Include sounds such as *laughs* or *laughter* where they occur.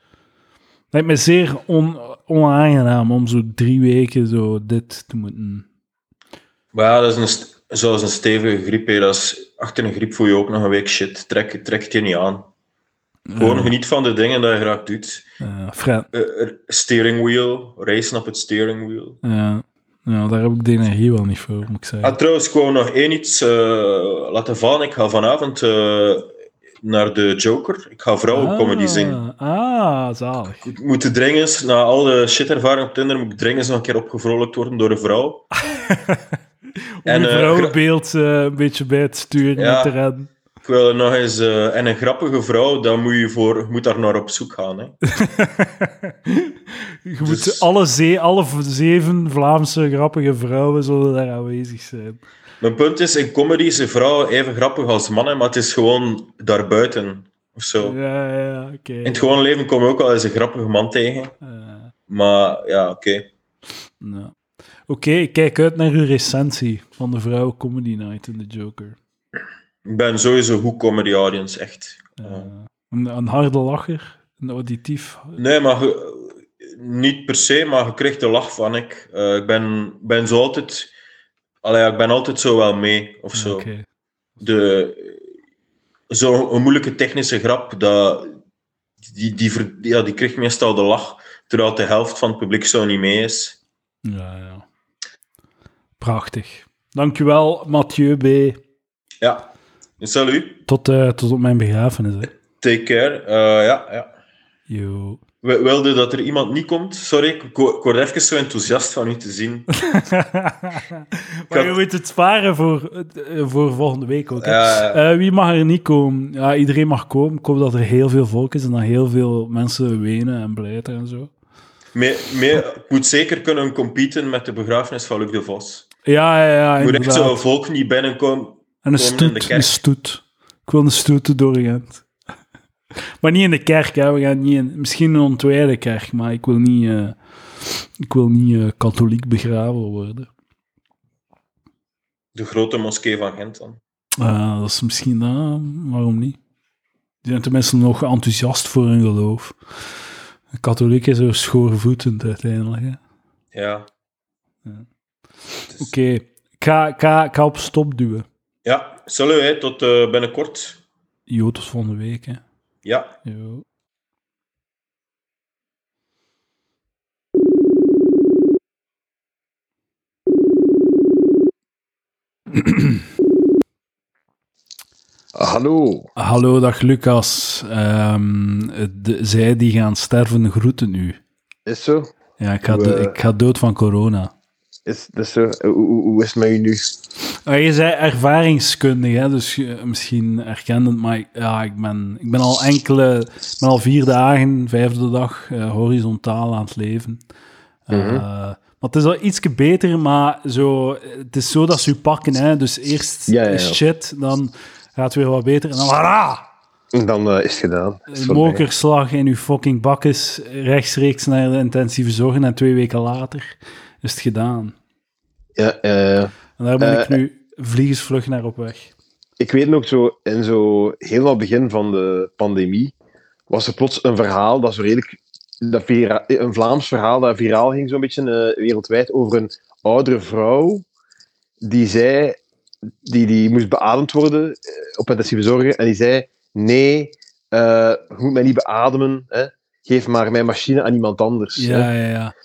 Lijkt me zeer on- onaangenaam om zo drie weken zo dit te moeten... Maar ja, dat is een st- zoals een stevige griep. hè. Dat is, achter een griep voel je ook nog een week shit. Trek, trek het je niet aan. Gewoon eh, geniet van de dingen die je graag doet. eh, Fred, Eh, er- steering wheel, racen op het steering wheel. eh, ja, daar heb ik de energie wel niet voor, moet ik zeggen. Ah, trouwens, ik wou nog één iets eh, laten vallen. Ik ga vanavond eh, naar de Joker. Ik ga vrouwencomedy zingen. Ah, zalig. Ik moet dringend, na al de shit-ervaring op Tinder, moet ik dringend nog een keer opgevrolijkt worden door een vrouw. Om je eh, vrouwenbeeld eh, een beetje bij te sturen Ja. en te redden. *laughs* Ik wil er nog eens... eh, en een grappige vrouw, dan moet je voor, je moet daar naar op zoek gaan. Hè. je moet Dus- alle, zee, alle v- zeven Vlaamse grappige vrouwen zullen daar aanwezig zijn. Mijn punt is, in comedy is een vrouw even grappig als mannen, maar het is gewoon daarbuiten. Of zo. Ja, ja, ja, oké. In het gewone leven kom je ook wel eens een grappige man tegen. Eh, Maar ja, oké. ja. Oké, ik kijk uit naar uw recensie van de vrouw Comedy Night in The Joker. Ik ben sowieso goed comedy audience, echt. Eh, een, een harde lacher, een auditief. Nee, maar ge- niet per se, maar je kreeg de lach van ik. Eh, ik ben, ben zo altijd... Allee, ja, ik ben altijd zo wel mee, of zo. Oké. de, zo een moeilijke technische grap, dat, die, die, ver- ja, die kreeg meestal de lach, terwijl de helft van het publiek zo niet mee is. Ja, ja. Prachtig. Dankjewel, Mathieu B. Ja. Salut, Tot, eh, tot op mijn begrafenis. Hè. take care. Eh, ja, ja. *laughs* Yo. We wilden dat er iemand niet komt. Sorry, ik, ik word ik word even zo enthousiast van u te zien. maar je moet het sparen voor, eh, voor volgende week ook. Hè? Ja, Eh, wie mag er niet komen? Ja, iedereen mag komen. Ik hoop dat er heel veel volk is en dat heel veel mensen wenen en blijten en zo. Mee, mee, ik moet zeker kunnen competen met de begrafenis van Luc de Vos. Ja, ja, ja. Ik moet echt Inderdaad. zo'n volk niet En binnenkomen. een komen in de stoet, kerk. een stoet. Ik wil een stoet door Gent. *laughs* maar niet in de kerk, hè. We gaan niet in, misschien een ontwijde kerk, maar ik wil niet, eh, ik wil niet eh, katholiek begraven worden. De grote moskee van Gent dan. Ah, dat is misschien, ah, waarom niet? Die zijn tenminste nog enthousiast voor hun geloof. Een katholiek is er schoorvoetend uiteindelijk. hè. Ja. Ja. Het is- Oké, ik, ga, ik, ga, ik ga op stop duwen. Ja, salut, hè. tot eh, binnenkort. Jo, tot volgende week. Hè. Ja. Jo. Hallo. Hallo, dag Lucas. Ehm, de- zij die gaan sterven groeten u. Is zo? Ja, ik ga, Hoe, do- eh, ik ga dood van corona. Is, is zo? Hoe, hoe, hoe is het met u nu? Maar je zei ervaringskundig, hè, dus je- misschien herkendend, maar ik- ja, ik, ben, ik ben al enkele, ik ben al vier dagen, vijfde dag, eh, horizontaal aan het leven. Eh, Mhm. Maar het is al ietsje beter, maar zo, het is zo dat ze u pakken. Hè, dus eerst Ja, ja, ja. is shit, dan gaat het weer wat beter en dan hara! Dan eh, is het gedaan. Is het Een voorbij. mokerslag in uw fucking bakkes, rechtstreeks naar de intensieve zorg en twee weken later is het gedaan. Ja, eh, En daar ben ik Eh, nu vliegensvlug naar op weg. ik weet nog zo, in zo helemaal begin van de pandemie was er plots een verhaal dat zo redelijk, dat vira- eh, een Vlaams verhaal dat viraal ging zo'n beetje eh, wereldwijd over een oudere vrouw die zei, die, die moest beademd worden eh, op intensieve zorgen en die zei, nee, eh je moet mij niet beademen, hè. geef maar mijn machine aan iemand anders. hè. Ja, ja, ja.